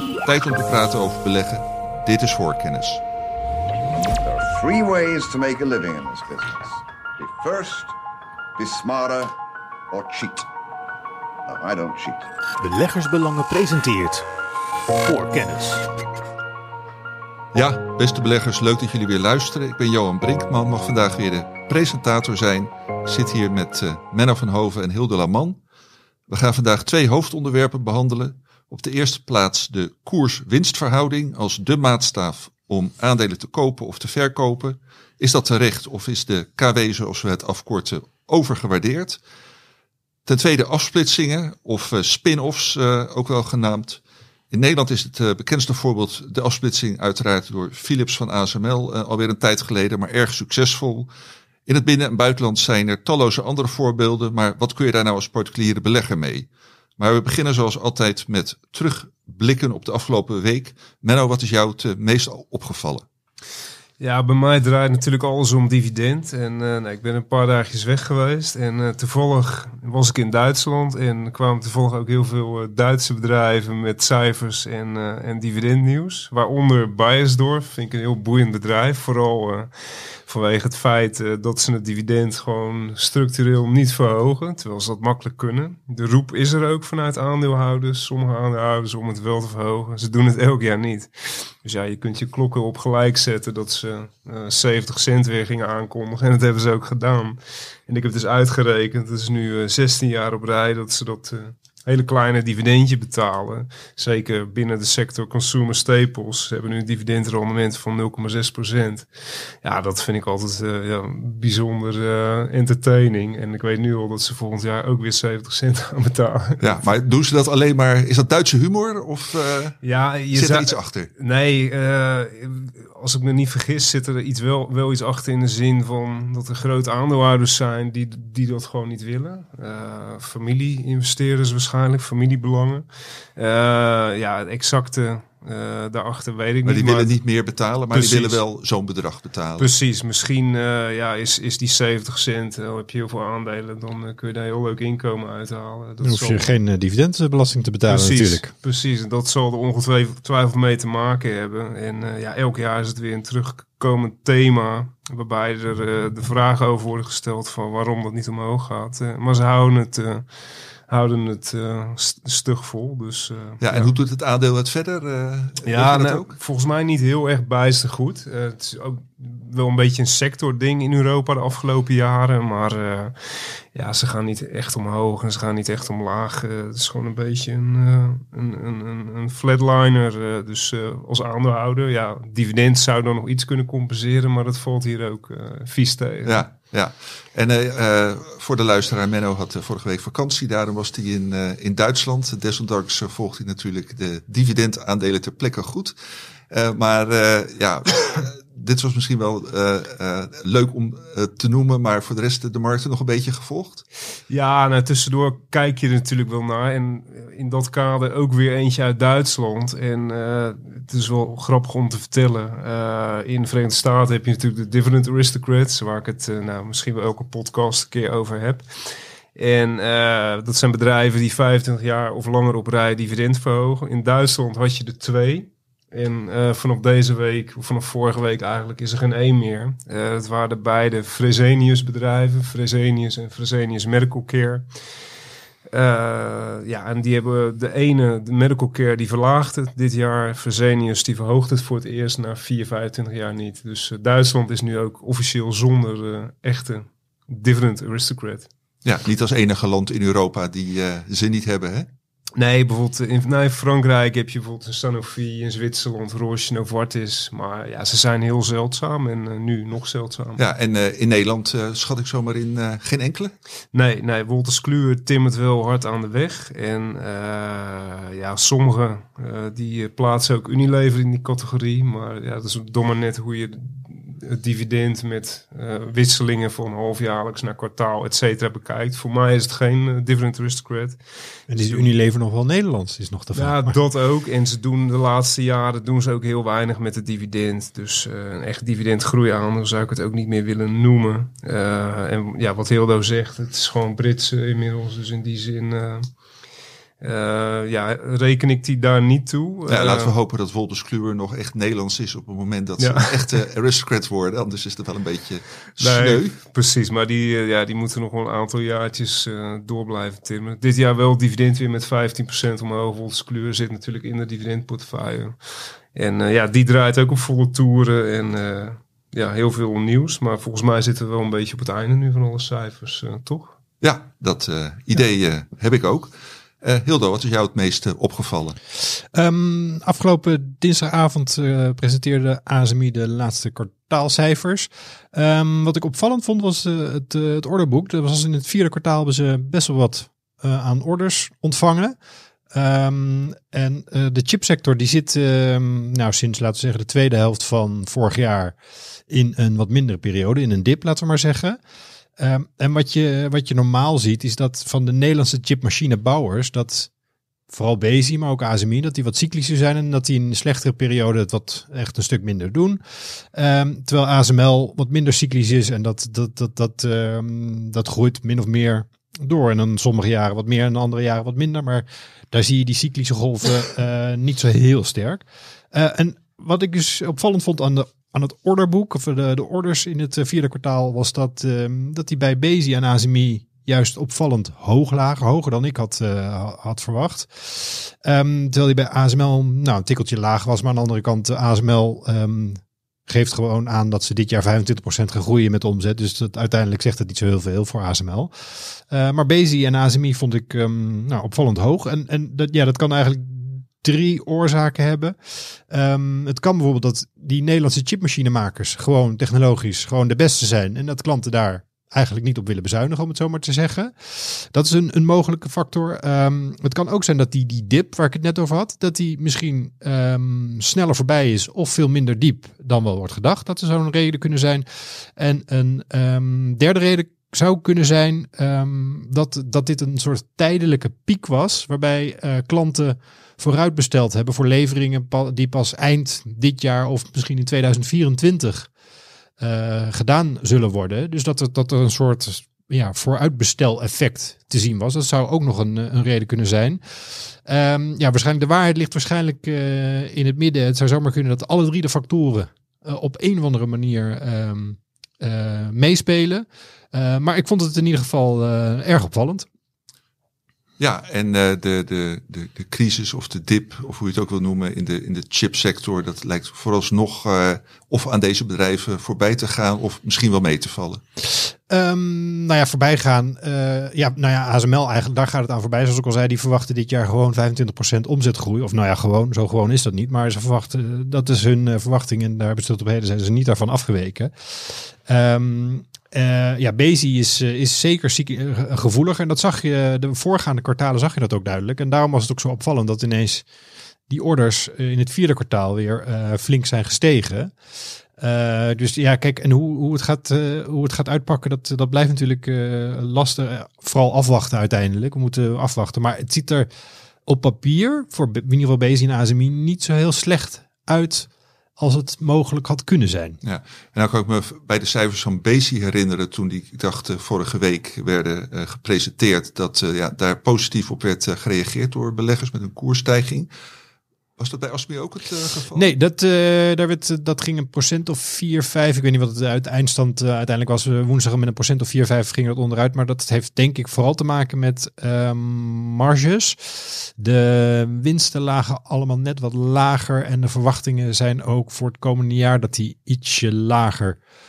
Tijd om te praten over beleggen. Dit is voorkennis. There are three ways to make a living in this business. Be first, be smarter, or cheat. No, I don't cheat. Beleggersbelangen presenteert voor kennis. Ja, beste beleggers, leuk dat jullie weer luisteren. Ik ben Johan Brinkman, mag vandaag weer de presentator zijn. Ik zit hier met uh, Menno van Hoven en Hilde Laman. We gaan vandaag twee hoofdonderwerpen behandelen. Op de eerste plaats de koers-winstverhouding als de maatstaaf om aandelen te kopen of te verkopen. Is dat terecht of is de KW, zoals we het afkorten, overgewaardeerd? Ten tweede afsplitsingen of uh, spin-offs, uh, ook wel genaamd. In Nederland is het uh, bekendste voorbeeld de afsplitsing uiteraard door Philips van ASML, alweer een tijd geleden, maar erg succesvol. In het binnen- en buitenland zijn er talloze andere voorbeelden, maar wat kun je daar nou als particuliere belegger mee? Maar we beginnen zoals altijd met terugblikken op de afgelopen week. Menno, wat is jou het meest opgevallen? Ja, bij mij draait natuurlijk alles om dividend. En uh, nou, ik ben een paar dagjes weg geweest. En uh, toevallig was ik in Duitsland. En kwamen toevallig ook heel veel uh, Duitse bedrijven met cijfers en, en dividendnieuws. Waaronder Beiersdorf, vind ik een heel boeiend bedrijf. Vooral vanwege het feit dat ze het dividend gewoon structureel niet verhogen. Terwijl ze dat makkelijk kunnen. De roep is er ook vanuit aandeelhouders, sommige aandeelhouders, om het wel te verhogen. Ze doen het elk jaar niet. Dus ja, je kunt je klokken op gelijk zetten dat ze uh, 70 cent weer gingen aankondigen. En dat hebben ze ook gedaan. En ik heb dus uitgerekend, het is nu uh, 16 jaar op rij dat ze dat hele kleine dividendje betalen. Zeker binnen de sector consumer staples hebben nu een dividendrendement van 0,6 procent. Ja, dat vind ik altijd uh, ja, bijzonder uh, entertaining. En ik weet nu al dat ze volgend jaar ook weer 70 cent gaan betalen. Ja, maar doen ze dat alleen maar, is dat Duitse humor of uh, ja, je zit er iets achter? Nee, als ik me niet vergis zit er iets wel, wel iets achter in de zin van dat er grote aandeelhouders zijn die, die dat gewoon niet willen. Familie-investeerders waarschijnlijk, familiebelangen. Uh, ja, het exacte uh, daarachter weet ik maar niet. Die willen niet meer betalen, maar Precies. die willen wel zo'n bedrag betalen. Precies, misschien uh, ja, is, is die 70 cent, al heb je heel veel aandelen, dan kun je daar heel leuk inkomen uithalen. Dat dan hoef je zal... geen dividendbelasting te betalen Precies, natuurlijk. Precies, en dat zal er ongetwijfeld mee te maken hebben. En ja, elk jaar is het weer een terugkomend thema, waarbij er de vragen over worden gesteld van waarom dat niet omhoog gaat. maar ze houden het houden het uh, stug vol. Dus, uh, ja, en ja. hoe doet het aandeel het verder? Uh, ja, nou, ook? volgens mij niet heel erg bijster goed. het is ook wel een beetje een sector-ding in Europa de afgelopen jaren. Maar ja, ze gaan niet echt omhoog en ze gaan niet echt omlaag. het is gewoon een beetje een, een, een, een flatliner. dus als aandeelhouder, ja, dividend zou dan nog iets kunnen compenseren. Maar dat valt hier ook vies tegen. Ja. Ja, en voor de luisteraar, Menno had vorige week vakantie, daarom was hij in, in Duitsland. Desondanks volgt hij natuurlijk de dividendaandelen ter plekke goed. maar ja, dit was misschien wel leuk om te noemen, maar voor de rest de markten nog een beetje gevolgd? Ja, nou, tussendoor kijk je er natuurlijk wel naar. En in dat kader ook weer eentje uit Duitsland. En het is wel grappig om te vertellen. In de Verenigde Staten heb je natuurlijk de Dividend Aristocrats, waar ik het nou, misschien wel elke podcast een keer over heb. En dat zijn bedrijven die 25 jaar of langer op rij dividend verhogen. In Duitsland had je er twee. En vanaf deze week, of vanaf vorige week eigenlijk, is er geen één meer. het waren de beide Fresenius bedrijven, Fresenius en Fresenius Medical Care. Uh, ja, en die hebben de ene, de medical care, die verlaagt het dit jaar. Fresenius, die verhoogt het voor het eerst na 4, 25 jaar niet. Dus Duitsland is nu ook officieel zonder echte dividend aristocrat. Ja, niet als enige land in Europa die ze niet hebben, hè? Nee, bijvoorbeeld in, nou, in Frankrijk heb je bijvoorbeeld een Sanofi, in Zwitserland Roche, Novartis. Maar ja, ze zijn heel zeldzaam en uh, nu nog zeldzaam. Ja, en uh, in Nederland uh, schat ik zomaar in geen enkele? Nee, nee Wolters Kluwer timmert wel hard aan de weg. En ja, sommigen die plaatsen ook Unilever in die categorie. Maar ja, dat is dom maar net hoe je het dividend met eh, wisselingen van halfjaarlijks naar kwartaal, et cetera, bekijkt. Voor mij is het geen uh, dividend aristocrat. En is Unilever nog wel Nederlands, is nog de vraag. Ja, Maar- dat ook. En ze doen de laatste jaren doen ze ook heel weinig met het dividend. Dus eh, een echt dividendgroei aan zou ik het ook niet meer willen noemen. Eh, en ja, wat Hildo zegt, het is gewoon Brits eh, inmiddels. Dus in die zin eh, eh, ja, reken ik die daar niet toe. Ja, Eh, laten we hopen dat Wolters Kluwer nog echt Nederlands is op het moment dat ze een echte aristocrat worden. Anders is het wel een beetje Nee, sneu. precies, maar die, eh, ja, die moeten nog wel een aantal jaartjes eh, door blijven timmen. Dit jaar wel dividend weer met 15% omhoog. Wolters Kluwer zit natuurlijk in de dividendportefeuille. En eh, ja, die draait ook op volle toeren en eh, ja, heel veel nieuws. Maar volgens mij zitten we wel een beetje op het einde nu van alle cijfers, eh, toch? Ja, dat eh, idee eh, heb ik ook. Eh, Hildo, wat is jou het meest eh, opgevallen? Ehm, afgelopen dinsdagavond eh, presenteerde ASMI de laatste kwartaalcijfers. Ehm, wat ik opvallend vond was het, orderboek. Dat was in het vierde kwartaal hebben ze best wel wat aan orders ontvangen. Ehm, en de chipsector die zit nou sinds laten we zeggen de tweede helft van vorig jaar in een wat mindere periode, in een dip laten we maar zeggen. Ehm, en wat je, wat je normaal ziet is dat van de Nederlandse chipmachinebouwers dat vooral Bezi, maar ook ASMI, dat die wat cyclischer zijn en dat die in een slechtere periode het wat echt een stuk minder doen. Ehm, terwijl ASML wat minder cyclisch is en dat, dat, dat, dat, ehm, dat groeit min of meer door. En dan sommige jaren wat meer en andere jaren wat minder. Maar daar zie je die cyclische golven eh, niet zo heel sterk. Eh, en wat ik dus opvallend vond aan, de, aan het orderboek, of de, de orders in het eh, vierde kwartaal, was dat, ehm, dat die bij Bezi en ASMI juist opvallend hoog lagen. Hoger dan ik had, eh, had verwacht. Ehm, terwijl die bij ASML nou, een tikkeltje laag was. Maar aan de andere kant, ASML ehm, geeft gewoon aan dat ze dit jaar 25% gaan groeien met omzet. Dus dat, uiteindelijk zegt het niet zo heel veel voor ASML. Eh, maar Bezi en ASMI vond ik ehm, nou, opvallend hoog. En, en dat, ja, dat kan eigenlijk drie oorzaken hebben. Ehm, het kan bijvoorbeeld dat die Nederlandse chipmachinemakers gewoon technologisch gewoon de beste zijn. En dat klanten daar eigenlijk niet op willen bezuinigen, om het zo maar te zeggen. Dat is een, een mogelijke factor. Ehm, het kan ook zijn dat die, die dip, waar ik het net over had, dat die misschien ehm, sneller voorbij is of veel minder diep dan wel wordt gedacht. Dat zou een reden kunnen zijn. En een derde reden zou kunnen zijn ehm, dat, dat dit een soort tijdelijke piek was, waarbij eh, klanten vooruit besteld hebben voor leveringen die pas eind dit jaar of misschien in 2024 eh, gedaan zullen worden. Dus dat er, dat er een soort ja, vooruitbestel-effect te zien was. Dat zou ook nog een, een reden kunnen zijn. Ehm, ja, waarschijnlijk de waarheid ligt waarschijnlijk eh, in het midden. Het zou zomaar kunnen dat alle drie de factoren op een of andere manier ehm, eh, meespelen. Eh, maar ik vond het in ieder geval eh, erg opvallend. Ja, en de, de, de, de crisis of de dip, of hoe je het ook wil noemen, in de, in de chipsector, dat lijkt vooralsnog of aan deze bedrijven voorbij te gaan of misschien wel mee te vallen. Ehm, nou ja, voorbij gaan. eh, ja, nou ja, ASML eigenlijk, daar gaat het aan voorbij. Zoals ik al zei, die verwachten dit jaar gewoon 25% omzetgroei. Of nou ja, gewoon, zo gewoon is dat niet. Maar ze verwachten, dat is hun eh, verwachting. En daar hebben ze tot op heden zijn ze niet daarvan afgeweken. Eh, ja, Bezi is, eh, is zeker ziek, eh, gevoeliger. En dat zag je, de voorgaande kwartalen zag je dat ook duidelijk. En daarom was het ook zo opvallend dat ineens die orders eh, in het vierde kwartaal weer eh, flink zijn gestegen. Eh, dus ja, kijk, en hoe, hoe, het, gaat, eh, hoe het gaat uitpakken, dat, dat blijft natuurlijk eh, lastig. Vooral afwachten uiteindelijk. We moeten afwachten. Maar het ziet er op papier, voor in ieder geval Bezi en ASMI, niet zo heel slecht uit als het mogelijk had kunnen zijn. Ja, en dan kan ik me bij de cijfers van Bezi herinneren toen die, ik dacht, vorige week werden gepresenteerd, dat ja, daar positief op werd gereageerd door beleggers met een koersstijging. Was dat bij ASMI ook het eh, geval? Nee, dat, eh, daar werd, dat ging een procent of 4, 5. Ik weet niet wat het uit eindstand eh, uiteindelijk was. Eh, woensdag met een procent of 4, 5 ging dat onderuit. Maar dat heeft denk ik vooral te maken met ehm, marges. De winsten lagen allemaal net wat lager. En de verwachtingen zijn ook voor het komende jaar dat die ietsje lager